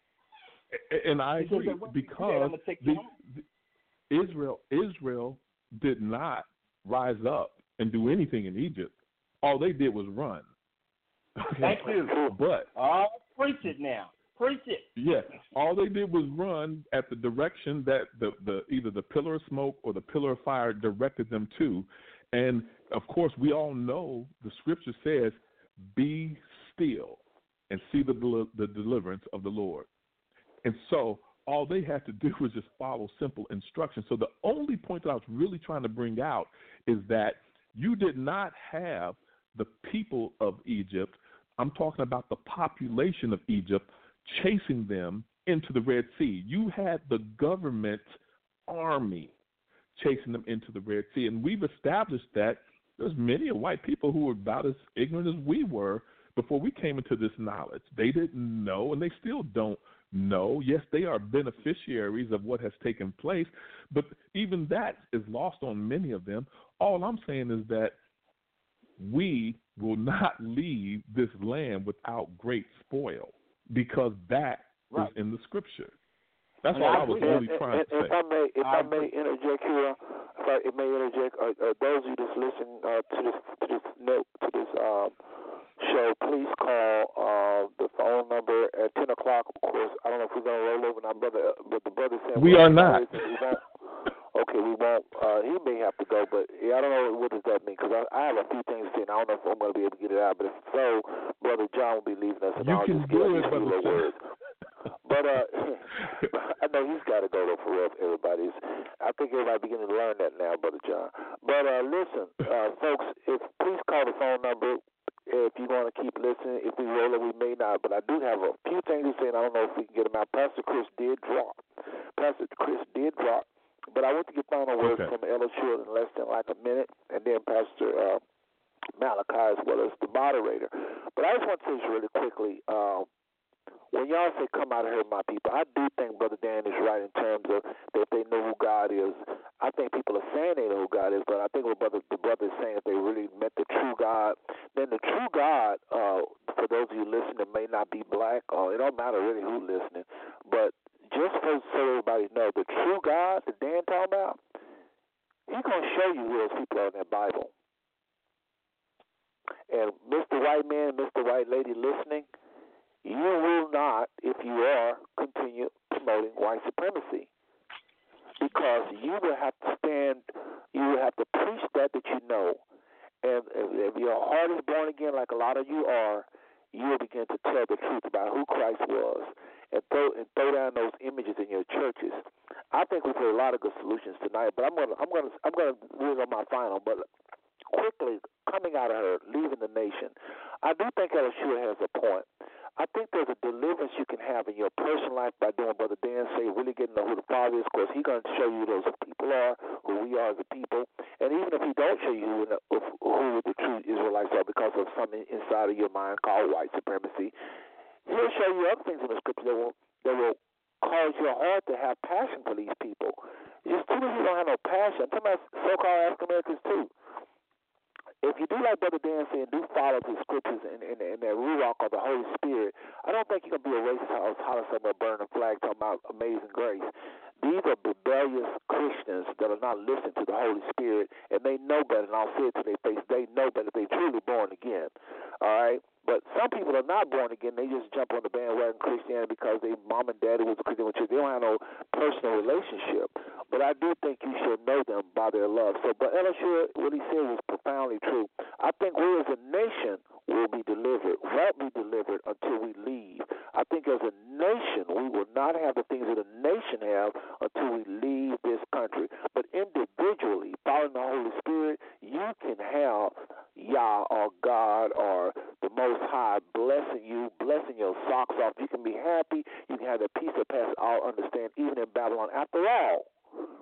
And I agree they want you to do that, because I'm gonna take the, the- Israel Israel did not rise up and do anything in Egypt. All they did was run. Thank you. But Oh, preach it now. Preach it. yeah, all they did was run at the direction that the, the either the pillar of smoke or the pillar of fire directed them to. And of course, we all know the scripture says, "Be still and see the the deliverance of the Lord." And so all they had to do was just follow simple instructions. So the only point that I was really trying to bring out is that you did not have the people of Egypt. I'm talking about the population of Egypt chasing them into the Red Sea. You had the government army chasing them into the Red Sea. And we've established that there's many white people who were about as ignorant as we were before we came into this knowledge. They didn't know, and they still don't know. Yes, they are beneficiaries of what has taken place, but even that is lost on many of them. All I'm saying is that we will not leave this land without great spoil because that is Right. in the scripture. That's And all I I was agree. really and, trying and, to and say. if I may, if I I, may interject here, if I may interject, uh, uh, those of you that's listening uh, to this to this note to this um, show, please call uh, the phone number at ten o'clock. Of course, I don't know if we're gonna roll over now, brother, but the brother said We well, are not. We. Okay, we won't. Uh, he may have to go, but yeah, I don't know what does that mean because I, I have a few things to say. And I don't know if I'm gonna be able to get it out, but if so, brother John will be leaving us, and You I'll can just do it, brother little words. But uh, I know he's got to go though for real. Everybody's. I think everybody's beginning to learn that now, brother John. But uh, listen, uh, folks, if please call the phone number if you want to keep listening. If we roll it, we may not. But I do have a few things to say, and I don't know if we can get them out. Pastor Chris did drop. Pastor Chris did drop. But I want to get final words Okay. from Ella Short in less than like a minute, and then Pastor uh, Malachi as well as the moderator. But I just want to say this really quickly. Um, when y'all say come out of here, my people, I do think Brother Dan is right in terms of that they know who God is. I think people are saying they know who God is, but I think what brother the brother is saying if they really met the true God, then the true God, uh, for those of you listening, may not be black, or it don't matter really who listening, but just for so everybody know, the true God that Dan talking about, He's gonna show you who those people are in that Bible. And Mr. White Man, Mr. White Lady listening, you will not, if you are, continue promoting white supremacy. Because you will have to stand, you will have to preach that that you know. And if your heart is born again, like a lot of you are, you will begin to tell the truth about who Christ was and throw and throw down those images in your churches. I think we've heard a lot of good solutions tonight, but I'm gonna I'm gonna I'm gonna on my final. But quickly coming out of her, leaving the nation, I do think Elishua has a point. I think there's a deliverance you can have in your personal life by doing Brother Dan say, really getting to know who the Father is. because He's going to show you those people are, who we are as a people. And even if He don't show you who, who the true Israelites are because of something inside of your mind called white supremacy, He'll show you other things in the Scripture that will that will cause your heart to have passion for these people. Just too many people don't have no passion. I'm talking about so-called African Americans too if you do like Brother Dan said, do follow the scriptures and, and, and that ruach or the Holy Spirit, I don't think you're going to be a racist house holler somewhere burning a flag talking about amazing grace. These are rebellious Christians that are not listening to the Holy Spirit, and they know better, and I'll say it to their face, they know better. They're truly born again. All right? But some people are not born again. They just jump on the bandwagon Christianity because their mom and daddy was a Christian. They don't have no personal relationship. But I do think you should know them by their love. So, but Elishua, what he said was profoundly true. I think we as a nation will be delivered, won't be delivered until we leave. I think as a nation, we will not have the things that a nation have until we leave this country. But individually, following the Holy Spirit, you can have Yah or God or the Most High blessing you, blessing your socks off. You can be happy. You can have the peace that passes all understand, even in Babylon. After all,